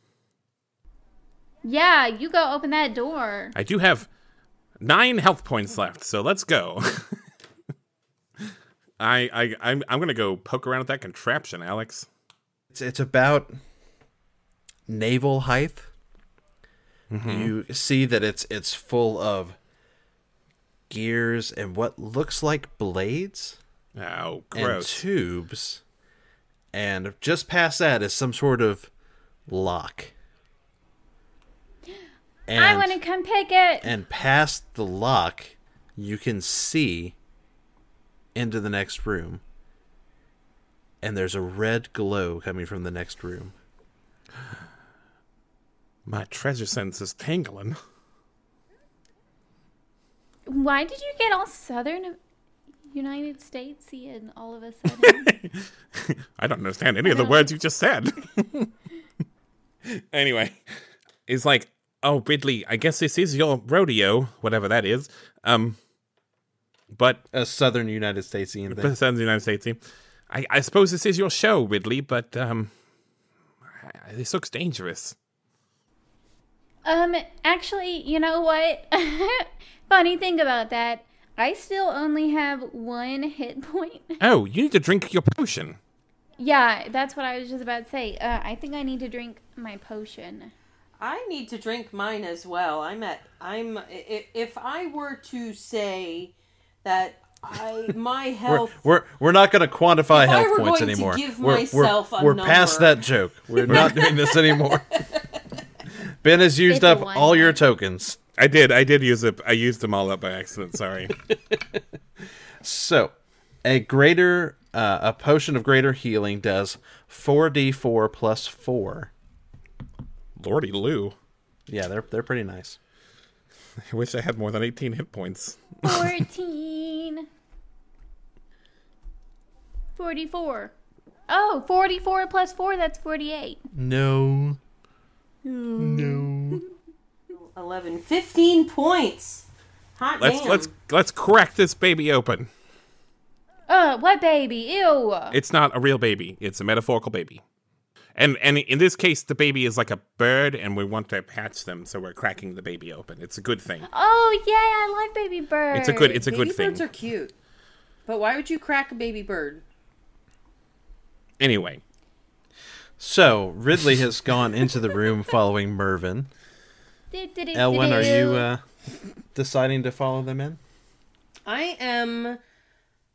Yeah, you go open that door. I do have nine health points left, so let's go. I, I I'm I'm gonna go poke around at that contraption, Alex. It's, it's about naval height. You see that it's it's full of gears and what looks like blades Oh, and gross. tubes, and just past that is some sort of lock. And, I want to come pick it. and past the lock, you can see into the next room. And there's a red glow coming from the next room. My treasure sense is tingling. Why did you get all Southern United Statesy and all of a sudden? I don't understand any of the don't- words you just said. anyway, it's like, oh, Ridley, I guess this is your rodeo, whatever that is. Um, but A southern United States Ian thing. besides the United States team, I, I suppose this is your show, Ridley. But um, I- I- this looks dangerous. um, actually, you know what? Funny thing about that, I still only have one hit point. Oh, you need to drink your potion. yeah, that's what I was just about to say. Uh, I think I need to drink my potion. I need to drink mine as well. I'm at. I'm. i- i- If I were to say that I my We're, health. we're, we're not going to quantify If I health were points going to anymore. give we're myself a we're, we're past number. that joke. We're not doing this anymore. ben has used up 51. all your tokens. I did. I did use it. I used them all up by accident. Sorry. So, a greater uh, a potion of greater healing does 4d4 plus 4. Lordy Lou. Yeah, they're they're pretty nice. I wish I had more than 18 hit points. 14. 44. Oh, 44 plus 4, that's 48. No. 11 15 points hot Let's damn let's let's crack this baby open. Uh, what baby? Ew. It's not a real baby. It's a metaphorical baby. And and in this case, the baby is like a bird, and we want to hatch them, so we're cracking the baby open. It's a good thing. oh, yeah, I like baby bird. It's a good. It's a baby good thing. birds are cute but why would you crack a baby bird Anyway, So, Ridley has gone into the room following Mervin. Elwyn, are you uh, deciding to follow them in? i am